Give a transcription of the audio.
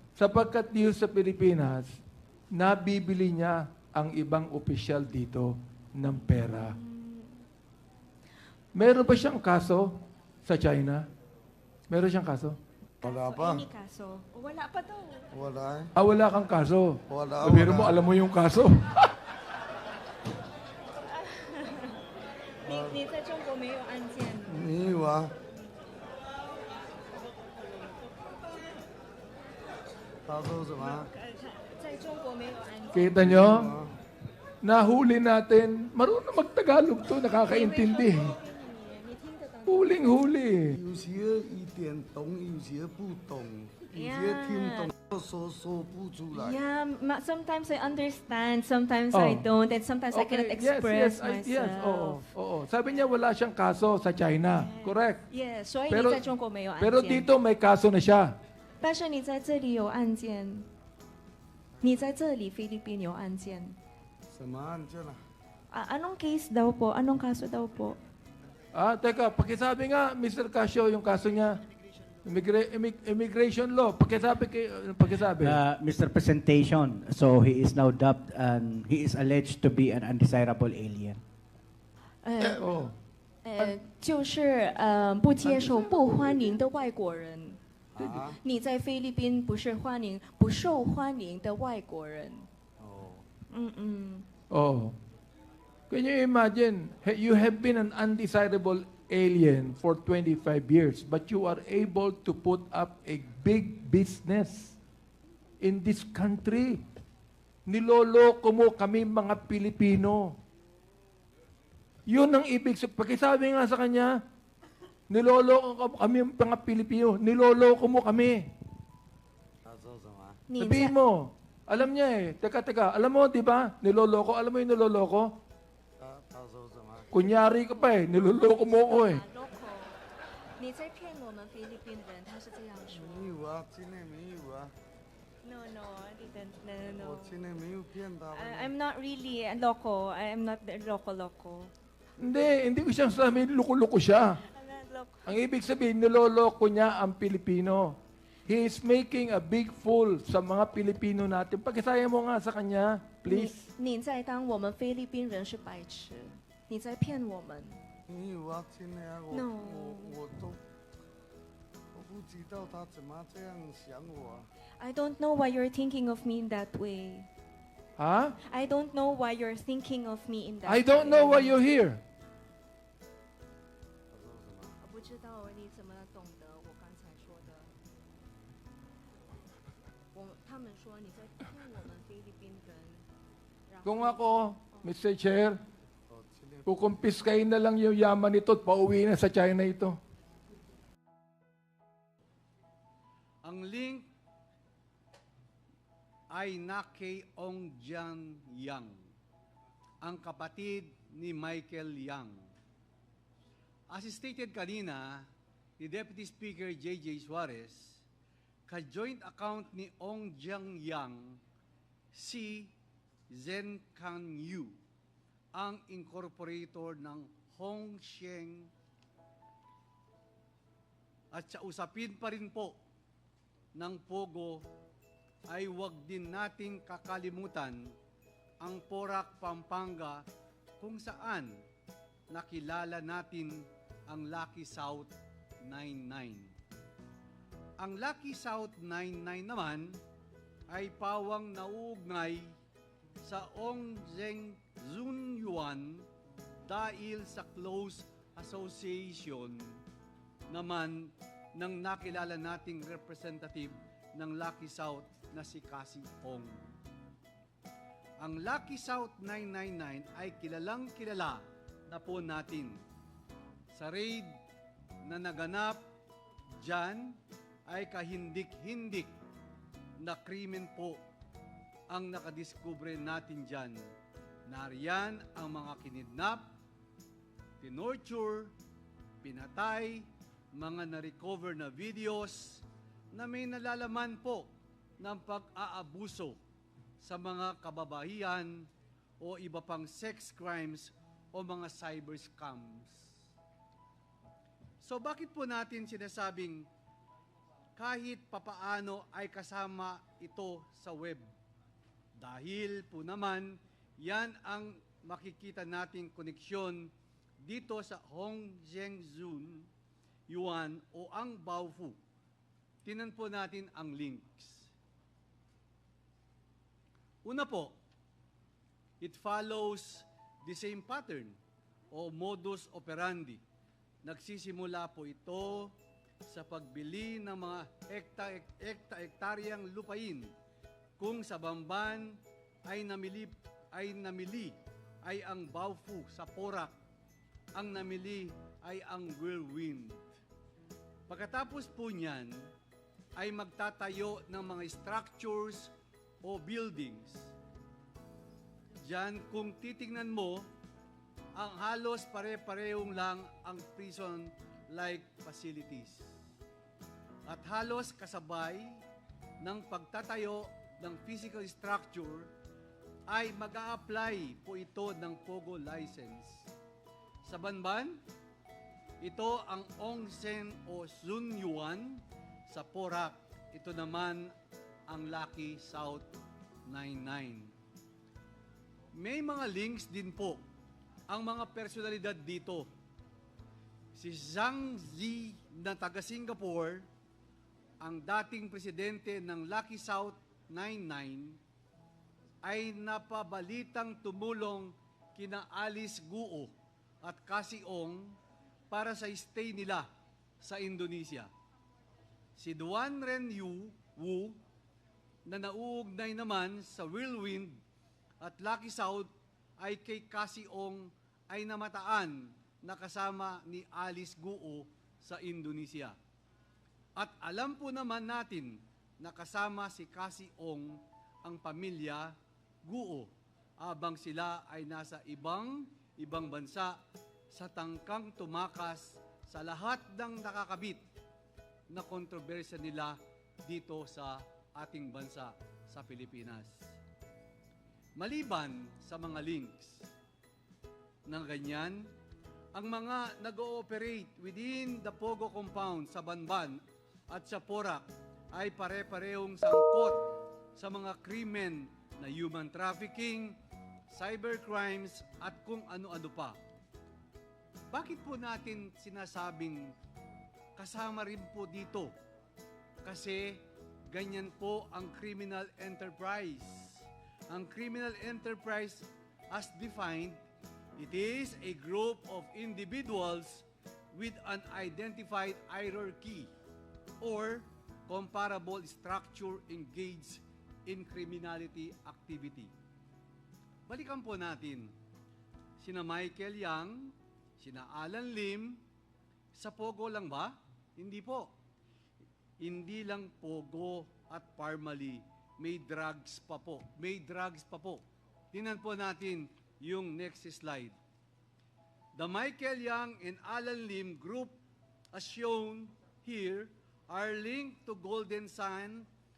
Sapagkat dito sa Pilipinas, nabibili niya ang ibang opisyal dito ng pera. Meron ba siyang kaso sa China? Meron siyang kaso? Wala pa. Any kaso? Wala pa daw. Wala. Ah, wala kang kaso. Wala, Pero mo, alam mo yung kaso. Ni- 你在中国没有案件。Niwa. 逃出什么？Kita nyo? Nahuli natin. Marunong magtagalog to, nakakaintindi. Huling-huli. 有些一点懂，有些不懂，有些听懂，说说不出来。Yeah, ma- sometimes I understand, sometimes I don't, and sometimes I cannot express yes, yes, I- yes, oo, oo. Sabi niya wala siyang kaso sa China. Correct. Yeah, 所以你 Pero- 在中国没有案件。Pero dito may kaso na siya. 但是你在这里有案件，你在这里菲律宾有案件。Samahan siya na. Ah, anong case daw po? Anong kaso daw po? Ah, teka, pakisabi nga, Mr. Casio, yung kaso niya. Immigra- immig- immigration law. Pakisabi kay ano, pakisabi. Uh, Mr. Presentation, so he is now dubbed and he is alleged to be an undesirable alien. Eh, eh, oh. eh, 呃呃，就是呃不接受、不欢迎的外国人。Uh-huh. 对对啊，你在菲律宾不是欢迎不受欢迎的外国人。Oh. Mm -mm. Oh. Can you imagine? ha- You have been an undesirable alien for 25 years, but you are able to put up a big business in this country. Niloloko mo kami mga Pilipino. Yun ang ibig sabihin. Pakisabi nga sa kanya, Niloloko ka- kami, mga Pilipino. Niloloko mo kami. 到时候什么？你在 Sabihin mo. Alam niya eh. Teka, teka. Alam mo, di ba? Niloloko. Alam mo yung niloloko? 到到时候什么？Kunyari ka pa eh. Niloloko mo ko eh. 啊 local 你在骗我们菲律宾人，他是这样说。没有啊，今天没有啊，No, no, I didn't. No, no, 我 no. 今天没有骗他 I, 们。I'm not really a loco. I am not the loco loco. Hindi, hindi ko siyang loko-loko siya. Niloloko. Ang ibig sabihin, niloloko niya ang Pilipino. He is making a big fool sa mga Pilipino natin. Pakisaya mo nga sa kanya, please. 您在当我们菲律宾人是白痴，你在骗我们。你以为他听了啊我 No 我我都我不知道他怎么这样想我啊。I don't know why you're thinking of me in that way. Ha? I don't know why you're thinking of me in that. I don't know why you're here. 不知道你怎么懂得我刚才说的。我他们说你在骗我们菲律宾人。然后 Kung ako, Mr. Chair, kukumpiskain na lang yung yaman nito at pauwi na sa China ito. Ang link ay Nake Ong Jian Yang, ang kapatid ni Michael Yang as stated kanina, ni Deputy Speaker J.J. Suarez, ka-joint account ni Ong Jiang Yang si Zen Kan Yu, ang incorporator ng Hong Sheng at sa usapin pa rin po ng Pogo ay wag din nating kakalimutan ang Porac, Pampanga kung saan nakilala natin ang Lucky South 99. Ang Lucky South 99 naman ay pawang nauugnay sa Ong Zheng Zun Yuan dahil sa close association naman ng nakilala nating representative ng Lucky South na si Cassie Ong. Ang Lucky South 999 ay kilalang kilala na po natin. Sa raid na naganap dyan ay kahindik-hindik na krimen po ang nakadiskubre natin dyan. Nariyan ang mga kinidnap, tinorture, pinatay, mga na-recover na videos na may nalalaman po ng pag-aabuso sa mga kababahian o iba pang sex crimes o mga cyber scams. So bakit po natin sinasabing kahit papaano ay kasama ito sa web? Dahil po naman, yan ang makikita nating koneksyon dito sa Hong Zhengzun Yuan o ang Baofu. Tinan po natin ang links. Una po, it follows the same pattern o modus operandi. Nagsisimula po ito sa pagbili ng mga hekta-hektaryang lupain kung sa Bamban ay namili ay namili ay ang Baofu sa Porac. Ang namili ay ang whirlwind. Pagkatapos po niyan, ay magtatayo ng mga structures o buildings. Diyan, kung titingnan mo, ang halos pare-parehong lang ang prison-like facilities. At halos kasabay ng pagtatayo ng physical structure ay mag apply po ito ng POGO license. Sa Banban, ito ang Ongsen o Sun Yuan sa Porac. Ito naman ang Lucky South 99. May mga links din po ang mga personalidad dito. Si Zhang Zi na taga Singapore, ang dating presidente ng Lucky South 99, ay napabalitang tumulong kina Alice Guo at Cassie Ong para sa stay nila sa Indonesia. Si Duan Ren Yu Wu na nauugnay naman sa Whirlwind at Lucky South ay kay Cassie Ong ay namataan na kasama ni Alice Guo sa Indonesia. At alam po naman natin na kasama si Cassie Ong ang pamilya Guo abang sila ay nasa ibang ibang bansa sa tangkang tumakas sa lahat ng nakakabit na kontrobersya nila dito sa ating bansa sa Pilipinas. Maliban sa mga links ng ganyan, ang mga nag-ooperate within the Pogo compound sa Banban at sa Porac ay pare-parehong sangkot sa mga krimen na human trafficking, cybercrimes at kung ano-ano pa. Bakit po natin sinasabing kasama rin po dito? Kasi ganyan po ang criminal enterprise. Ang criminal enterprise as defined, it is a group of individuals with an identified hierarchy or comparable structure engaged in criminality activity. Balikan po natin sina Michael Yang, sina Alan Lim, sa Pogo lang ba? Hindi po. Hindi lang Pogo at Parmali, may drugs pa po. May drugs pa po. Tingnan po natin yung next slide. The Michael Young and Alan Lim group, as shown here, are linked to Golden Sun,